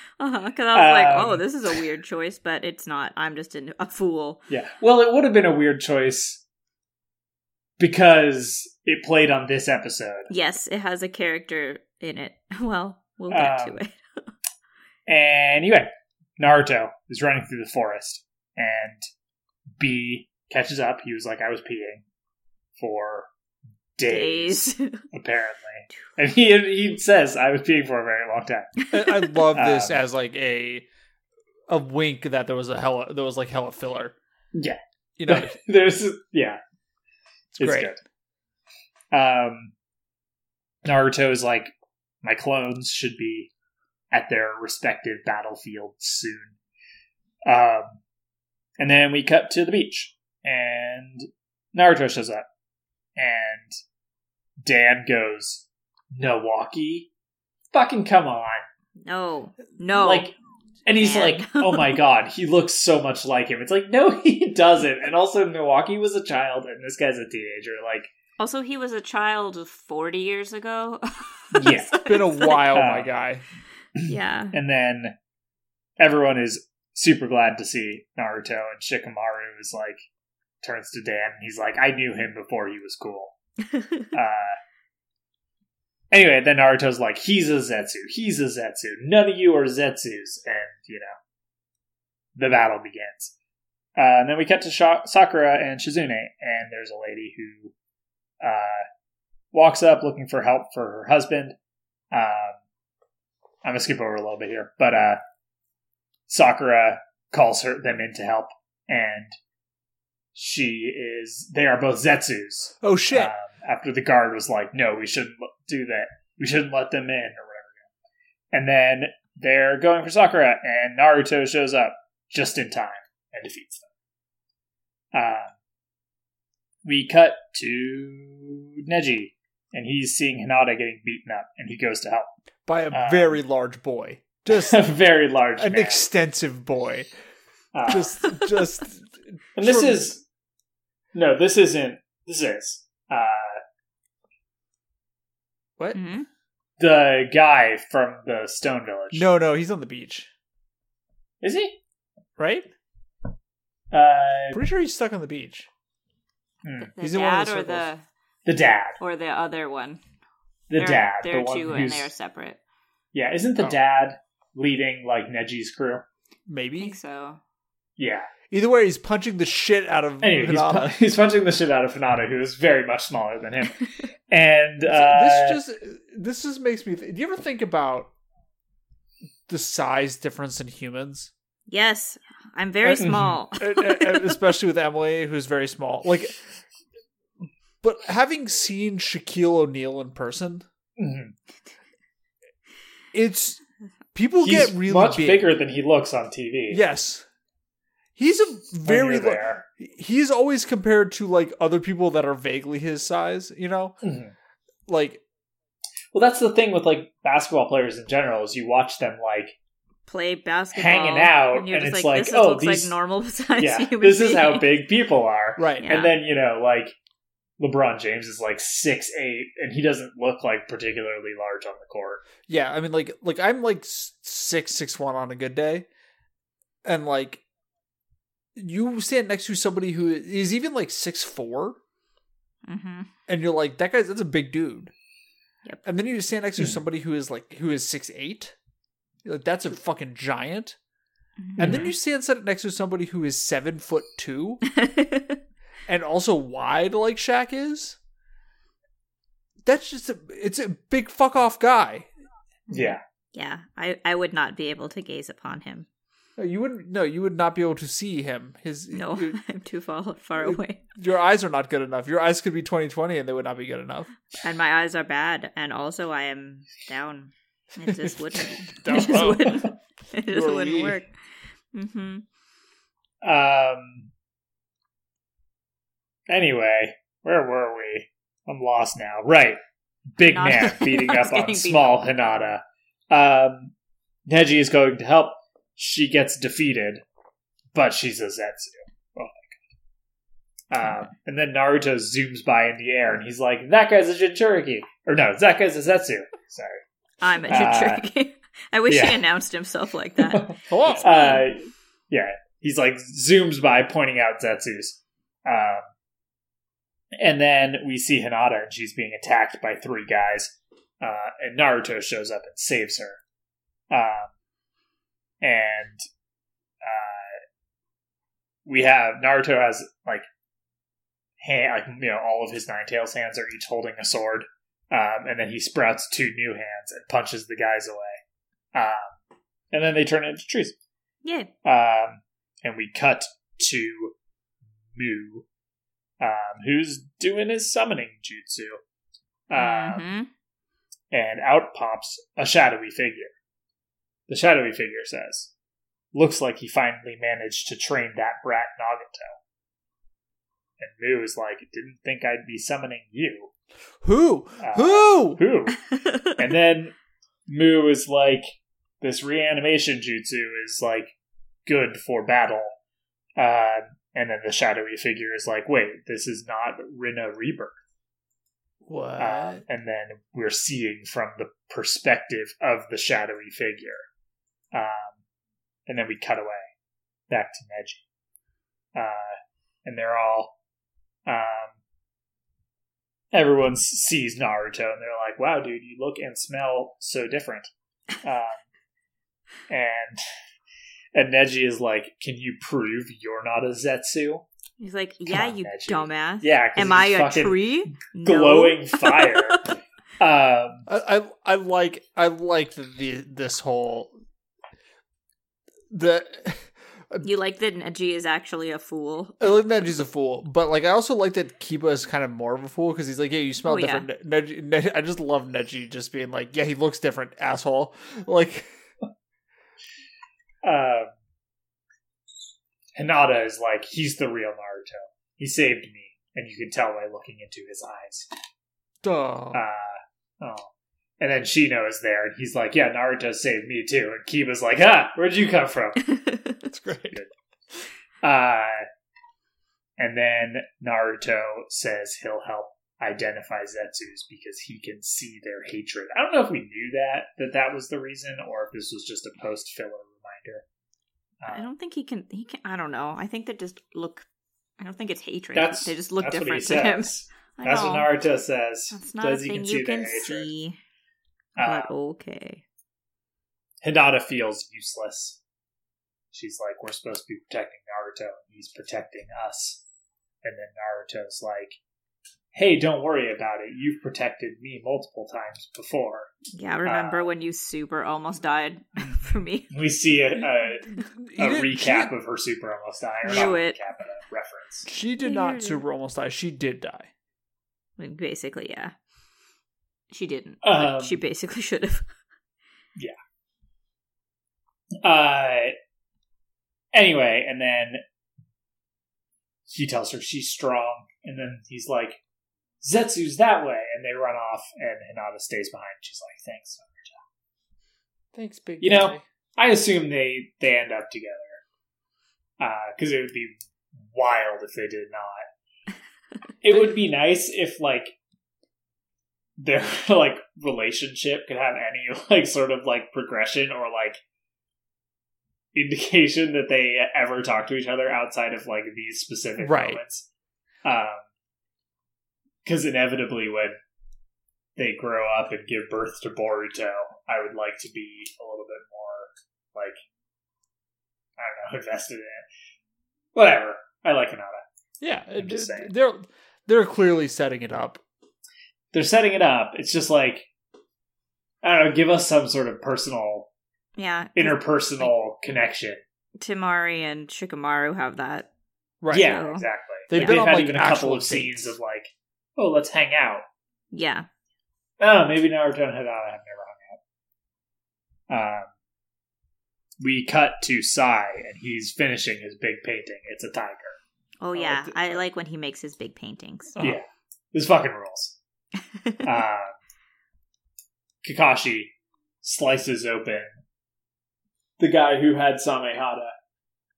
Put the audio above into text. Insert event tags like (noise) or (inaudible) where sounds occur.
uh-huh. Because I was like, Um, oh, this is a weird choice, but it's not. I'm just a fool. Yeah. Well, it would have been a weird choice because it played on this episode. Yes, it has a character in it. (laughs) Well, we'll get Um, to it. Anyway, Naruto is running through the forest, and B catches up. He was like, I was peeing for days, Days. (laughs) apparently. And he, he says, I was peeing for a very long time. I, love (laughs) this Um, as like a a wink that there was a hella there was like hella filler. Yeah. You know, (laughs) There's, yeah, it's it's great. good. Um, Naruto is like, my clones should be at their respective battlefields soon. Um, and then we cut to the beach, and Naruto shows up, and Dan goes, Nawaki? Fucking come on. No, no. Like, and he's Man. like, oh my (laughs) god, he looks so much like him. It's like, no, (laughs) he doesn't. And also, Nawaki was a child, and this guy's a teenager. Like, also, he was a child 40 years ago. (laughs) Yeah. So It's been a it's like- while, Uh, my guy. yeah. (clears throat) And then everyone is super glad to see Naruto, and Shikamaru is like, turns to Dan, and he's like, I knew him before he was cool. Uh, anyway, then Naruto's like, he's a Zetsu, he's a Zetsu, none of you are Zetsus, and, you know, the battle begins. Uh, and then we cut to Sha- Sakura and Shizune, and there's a lady who uh, walks up looking for help for her husband. Um, I'm gonna skip over a little bit here, but uh, Sakura calls her them in to help, and she is. They are both Zetsus. Oh shit! Um, after the guard was like, "No, we shouldn't do that. We shouldn't let them in, or whatever." And then they're going for Sakura, and Naruto shows up just in time and defeats them. Uh, we cut to Neji, and he's seeing Hinata getting beaten up, and he goes to help. By a uh, very large boy, just (laughs) a very large an man. extensive boy. Uh, Just, just. (laughs) and this sure. is No, this isn't. This is uh, What? Mhm. the guy from the Stone Village. No, no, he's on the beach, is he? right? Uh, Pretty sure he's stuck on the beach. hmm, The He's in one of dad the or the the dad. or the other one. The they're, dad. They're the one two and they're separate. yeah. Isn't the Oh. dad leading like Neji's crew? I Maybe. think so. Yeah. Either way, he's punching the shit out of Anyway, he's, pu- (laughs) he's punching the shit out of Hinata, who is very much smaller than him. (laughs) And uh, this just this just makes me. Th- do you ever think about the size difference in humans, Yes, I'm very Uh, small. (laughs) (laughs) Especially with Emily, who's very small? Like, but having seen Shaquille O'Neal in person, mhm. it's people he's get really much big. bigger than he looks on TV. Yes, he's a very. you're there. He's always compared to like other people that are vaguely his size. You know, Mhm. like Well, that's the thing with like basketball players in general is you watch them like Play basketball, Hanging out, and you're and just it's like, like, this oh, looks these- like normal (laughs) size yeah, human this is how big people are. right. Yeah. And then you know like LeBron James is like six eight, and he doesn't look like particularly large on the court. Yeah, I mean, like, like I'm like six six one on a good day, and like you stand next to somebody who is even like six four, Mhm. and you're like, that guy's that's a big dude. Yep. And then you stand next to Mhm. somebody who is like who is six eight, you're like that's a fucking giant. Mhm. And then you stand next to somebody who is seven foot two Mm-hmm. (laughs) and also wide like Shaq is. That's just a it's a big fuck off guy. Yeah, yeah, I, I would not be able to gaze upon him. No, You wouldn't. No, you would not be able to see him. His No, your, (laughs) I'm too far far away, your eyes are not good enough. Your eyes could be twenty twenty, and they would not be good enough. and my eyes are bad, and also I am down. It just (laughs) wouldn't. (laughs) Down it just wouldn't. It just You're wouldn't weak. work. hmm Um. Anyway, where were we? I'm lost now. Right, big Hinata- man beating up on getting beat small Hinata. Um, Neji is going to help. She gets defeated, but she's a Zetsu. Oh my god! Um, and then Naruto zooms by in the air, and he's like, "That guy's a Jinchuriki." Or no, that guy's a Zetsu. Sorry. I'm a Uh, (laughs) I wish yeah. he announced himself like that. (laughs) Hello. uh, yeah, he's like zooms by pointing out Zetsu's. Um, and then we see Hinata and she's being attacked by three guys. Uh, and Naruto shows up and saves her. Um, and uh, we have Naruto has like hand, like you know, all of his nine tails hands are each holding a sword. Um, and then he sprouts two new hands and punches the guys away. Um, and then they turn into trees. Yeah. Um, and we cut to Mu, um, who's doing his summoning jutsu. Um, Mhm. And out pops a shadowy figure. The shadowy figure says, Looks like he finally managed to train that brat Nagato. And Mu is like, Didn't think I'd be summoning you. Who? Uh, Who? Who? (laughs) and then Mu is like, this reanimation jutsu is like good for battle. Uh, and then the shadowy figure is like, wait, this is not Rinne Rebirth. What? Uh, and then we're seeing from the perspective of the shadowy figure. Um, and then we cut away back to Neji. Uh, and they're all, um, everyone sees Naruto and they're like, wow, dude, you look and smell so different. Um, (laughs) and, and Neji is like, can you prove you're not a Zetsu? He's like, yeah, on, you Neji. dumbass. Yeah, Am I a he's a fucking tree? No. glowing fire. (laughs) um, I, I I like I like the, the this whole the you like that Neji is actually a fool? I like Neji's a fool, but like I also like that Kiba is kind of more of a fool because he's like, yeah, you smell Oh, yeah. different. Neji, Neji, I just love Neji just being like, yeah, he looks different, asshole. (laughs) Like, (laughs) um, Hinata is like, he's the real Naruto. He saved me, and you can tell by looking into his eyes. duh. Uh, oh. And then Shino is there, and he's like, yeah, Naruto saved me too. And Kiba's like, ah, where'd you come from? (laughs) It's great. Uh, and then Naruto says he'll help identify Zetsus because he can see their hatred. I don't know if we knew that that that was the reason, or if this was just a post filler reminder. I Um, don't think he can. He can. I don't know. I think they just look. I don't think it's hatred. that's they just look what different to says. (laughs) I That's what. Naruto says. That's not Says a thing you can their hatred. see. Uh, But okay. Hinata feels useless. She's like, we're supposed to be protecting Naruto, and he's protecting us. And then Naruto's like, hey, don't worry about it. You've protected me multiple times before. Yeah, remember uh, when you super almost died (laughs) for me? We see a, a, (laughs) a recap She, of her super almost dying. Or Knew it. recap, a reference. she did not super almost die. She did die. Basically, yeah. She didn't. Um, but she basically (laughs) should have. Yeah. Uh, anyway, and then he tells her she's strong, and then he's like, Zetsu's that way, and they run off, and Hinata stays behind. She's like, thanks. Naruto. Thanks, big. You know. I assume they they end up together, because it would be wild if they did not. (laughs) It would be nice if like their (laughs) like relationship could have any (laughs) like sort of like progression or like indication that they ever talk to each other outside of like these specific Right. moments. Um, because inevitably when they grow up and give birth to Boruto, I would like to be a little bit more like I don't know (laughs) invested in it. Whatever. I like Hinata. yeah, I'm just saying. they're they're clearly setting it up. They're setting it up. It's just like I don't know. Give us some sort of personal, Yeah. interpersonal connection. Temari and Shikamaru have that. Right. Yeah, So- exactly. They've They've, been on, had like, even a couple of dates. scenes of like, oh, let's hang out. Yeah. Oh, maybe Naruto and Hinata have never hung out. Um, we cut to Sai, and he's finishing his big painting. It's a tiger. Oh, I yeah. like the- I like when he makes his big paintings. Uh-huh. Yeah, this fucking rules. (laughs) uh, Kakashi slices open the guy who had Samehada,